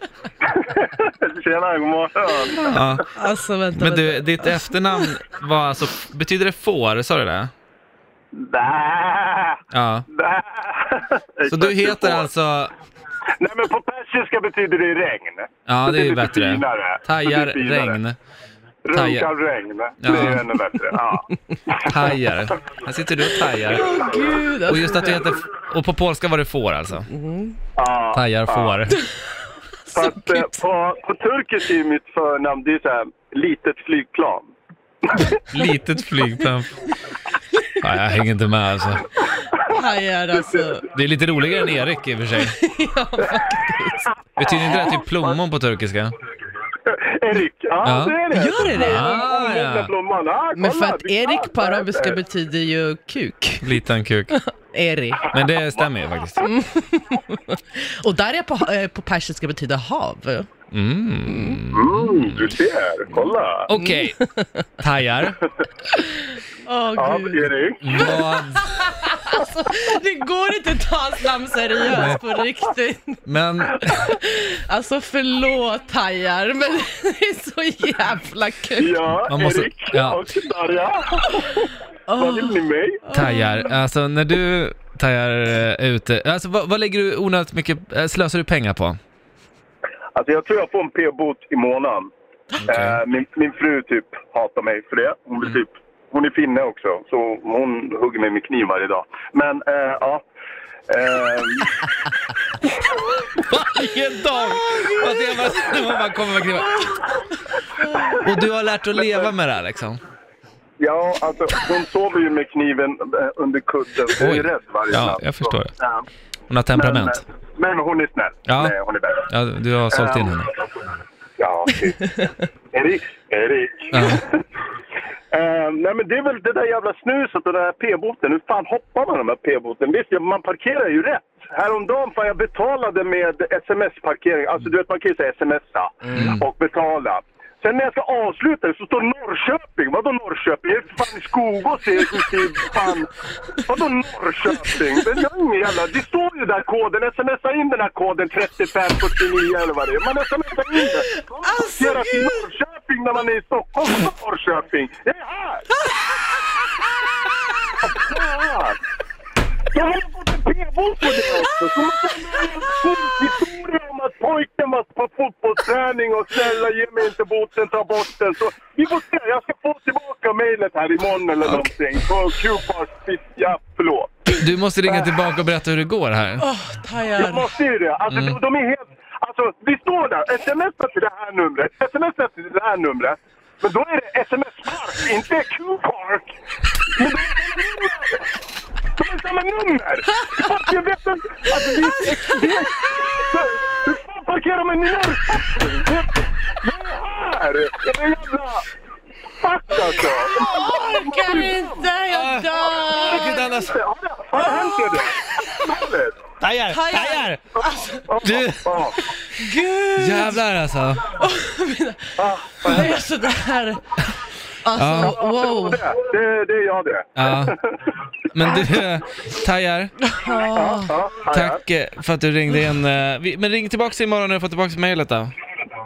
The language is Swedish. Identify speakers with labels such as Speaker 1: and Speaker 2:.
Speaker 1: Tjena, god morgon.
Speaker 2: Ja.
Speaker 3: Alltså vänta,
Speaker 2: Men du,
Speaker 3: vänta.
Speaker 2: ditt efternamn var alltså, betyder det får? Sa du det?
Speaker 1: Bä,
Speaker 2: Ja.
Speaker 1: bä.
Speaker 2: Så du heter alltså,
Speaker 1: Nej, men på persiska betyder det regn.
Speaker 2: ja det är ju
Speaker 1: lite
Speaker 2: bättre.
Speaker 1: finare.
Speaker 2: Tayyar
Speaker 1: Det är lite finare.
Speaker 2: Regn. Tayyar.
Speaker 1: Runkar regn. Det är ju ännu bättre. Ja.
Speaker 2: Tayyar. Här sitter du och tajar.
Speaker 3: Åh gud,
Speaker 2: Och
Speaker 3: alltså,
Speaker 2: just att du heter, och på polska var det får alltså.
Speaker 1: ja.
Speaker 2: Tajar får.
Speaker 1: För att, eh, på, på turkiskt är ju mitt förnamn, det är så här, litet flygplan.
Speaker 2: Litet flygplan. Ja, jag hänger inte med alltså.
Speaker 3: hajar alltså.
Speaker 2: Det är lite roligare än Erik i och för sig.
Speaker 3: Ja, faktiskt.
Speaker 2: Betyder inte det typ plommon på turkiska?
Speaker 1: Eh, Erik, ja,
Speaker 2: Ja.
Speaker 1: det är det.
Speaker 3: Gör det det?
Speaker 2: Ah, ja.
Speaker 1: Blomman. Ah,
Speaker 3: Men för
Speaker 1: kolla,
Speaker 3: att
Speaker 1: du kan
Speaker 3: Erik på
Speaker 1: det.
Speaker 3: arabiska betyder ju kuk.
Speaker 2: Liten kuk.
Speaker 3: Eri.
Speaker 2: Men det stämmer ju faktiskt.
Speaker 3: Mm. Och där är på, eh, på persiska betyder hav.
Speaker 2: Mm.
Speaker 1: Mm, du ser, kolla.
Speaker 2: Okej, Tajar.
Speaker 3: Åh
Speaker 1: Ja,
Speaker 3: gud.
Speaker 1: Erik.
Speaker 2: Vad...
Speaker 3: Det går inte att ta hans namn seriöst på riktigt.
Speaker 2: Men
Speaker 3: Alltså förlåt hajar, men det är så jävla kul.
Speaker 1: Ja,
Speaker 2: Man måste-
Speaker 1: Erik
Speaker 2: ja.
Speaker 1: och Darja. Vad vill ni mig?
Speaker 2: Tajar, alltså när du Tajar eh, är ute, alltså vad, vad lägger du onödigt mycket, eh, slösar du pengar på?
Speaker 1: Alltså jag tror jag får en p-bot i månaden. Eh, min, min fru typ hatar mig för det. Hon,
Speaker 2: Mm.
Speaker 1: vill typ, hon är finne också, så hon hugger mig med kniv varje dag. Men eh, ja. Eh,
Speaker 2: Varje dag! Alltså jag bara, man bara kommer med knivar. Och du har lärt dig att leva med det här liksom?
Speaker 1: ja, alltså hon sover ju med kniven eh, under kudden. Hon
Speaker 2: Oj.
Speaker 1: är rädd varje
Speaker 2: Ja,
Speaker 1: natt.
Speaker 2: jag förstår
Speaker 1: Så,
Speaker 2: det.
Speaker 1: ja.
Speaker 2: Hon har
Speaker 1: Men, eh,
Speaker 2: temperament?
Speaker 1: men hon är snäll.
Speaker 2: Ja.
Speaker 1: Nej, hon är bäst.
Speaker 2: Ja, du har sålt in henne?
Speaker 1: Ja, typ. Erik, Erik.
Speaker 2: Ja.
Speaker 1: Eh, nej men det är väl det där jävla snuset och den där p-boten. Hur fan hoppar man de här p-boten? Visst, ja, man parkerar ju rätt. Häromdagen fan jag betalade med sms-parkering. Alltså du vet man kan ju säga smsa
Speaker 3: Mm.
Speaker 1: och betala. Sen när jag ska avsluta det så står Norrköping. Vadå Norrköping? Jag är fan i Skogås i i- fan. Vadå Norrköping? Det, jag har ingen jävla... det står ju där koden. Smsa in den här koden 3549 eller vad det är. Man smsar in den. Man
Speaker 3: Alltså,
Speaker 1: parkerar till
Speaker 3: gud.
Speaker 1: Norrköping när man är i Stockholm. Norrköping! Jag är här! Fan! Jag har fått en p-bot på det också! Så man kan göra en sjuk historia om att pojken var på fotbollsträning och snälla ge mig inte boten, ta bort den. Så vi får se, jag ska få tillbaka mejlet här imorgon eller någonting. På Q-bars, ja förlåt.
Speaker 2: Du måste ringa tillbaka och berätta hur det går här. Mm.
Speaker 3: Åh
Speaker 1: Jag
Speaker 3: hajar.
Speaker 1: måste ju det. Alltså, de, de är helt... Alltså, vi står där. Smsa till det här numret. Smsa till det här numret. Men då är det SMS Park, inte Q-Park. Men de är samma nummer! De är samma nummer! Fast jag vet inte... Alltså, vi... vi hur fan parkerar man i Norrköping? Jag jag är här! Jag är jävla... Fuck alltså!
Speaker 3: Jag orkar inte, jag
Speaker 2: Jag kan
Speaker 3: dör!
Speaker 2: inte andas.
Speaker 1: Har det, har det hänt er det?
Speaker 2: Tajar!
Speaker 3: Tajar!
Speaker 2: Tajar!
Speaker 1: Ja,
Speaker 2: Du-
Speaker 1: ja.
Speaker 3: Gud!
Speaker 2: Jävlar alltså.
Speaker 3: Det är sådär. Alltså wow.
Speaker 1: Det, det, det är jag det.
Speaker 2: Oh. Ja. Men du, eh, Tajar,
Speaker 3: Ja.
Speaker 1: Ja, ja, ja.
Speaker 2: tack eh, för att du ringde in. eh, vi- Men ring tillbaka imorgon när du får tillbaka mejlet då.